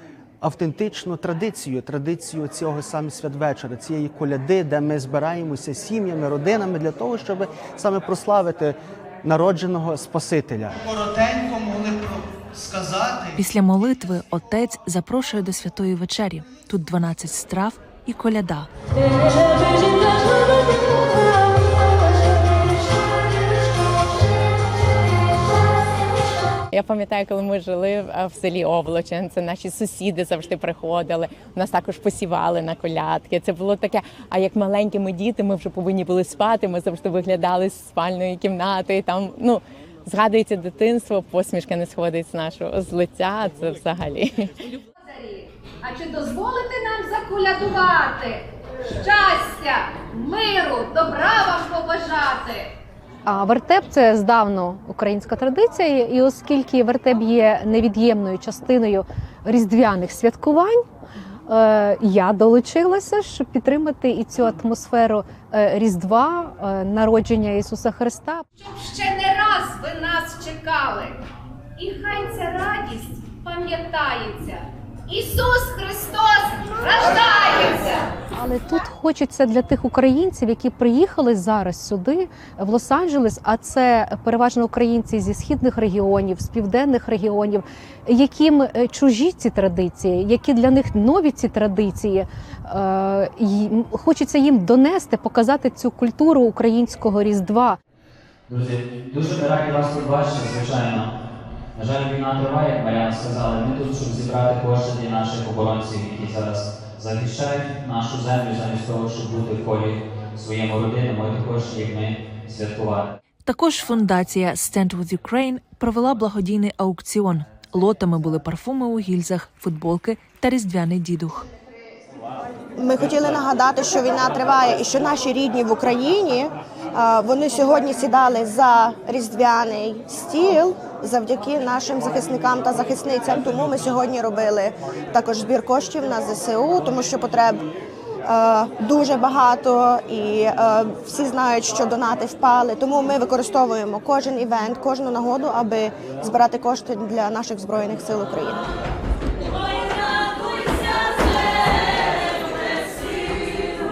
Автентичну традицію, традицію цього саме святвечора, цієї коляди, де ми збираємося сім'ями, родинами для того, щоб саме прославити народженого Спасителя. коротенько могли сказати. Після молитви отець запрошує до святої вечері. Тут 12 страв і коляда. Я пам'ятаю, коли ми жили в- в селі Овлочен, це наші сусіди завжди приходили. Нас також посівали на колядки. Це було таке. А як маленькими діти, ми вже повинні були спати. Ми завжди виглядали з спальної кімнати. І там ну згадується дитинство, посмішка не сходить з нашого з лиця. Це взагалі. А чи дозволите нам заколядувати? Щастя, миру, добра вам побажати. А вертеп це здавно українська традиція, і оскільки вертеп є невід'ємною частиною різдвяних святкувань, е, я долучилася, щоб підтримати і цю атмосферу е, Різдва, е, народження Ісуса Христа. Щоб ще не раз ви нас чекали. І хай ця радість пам'ятається. Ісус Христос рождається! Але тут хочеться для тих українців, які приїхали зараз сюди, в Лос-Анджелес, а це переважно українці зі східних регіонів, з південних регіонів, яким е, чужі ці традиції, які для них нові ці традиції. Е, Хочеться їм донести, показати цю культуру українського різдва. Друзі, дуже раді вас тут бачити, звичайно. На жаль, війна триває, як Маріана сказала. Ми тут, щоб зібрати кошти для наших оборонців, які зараз захищають нашу землю, замість того, щоб бути в колі своїми родинами, і також як ми святкувати. Також фундація Stand with Ukraine провела благодійний аукціон. Лотами були парфуми у гільзах, футболки та різдвяний дідух. Ми хотіли нагадати, що війна триває і що наші рідні в Україні вони сьогодні сідали за різдвяний стіл завдяки нашим захисникам та захисницям. Тому ми сьогодні робили також збір коштів на ЗСУ, тому що потреб е, дуже багато і е, всі знають, що донати впали. Тому ми використовуємо кожен івент, кожну нагоду, аби збирати кошти для наших збройних сил України.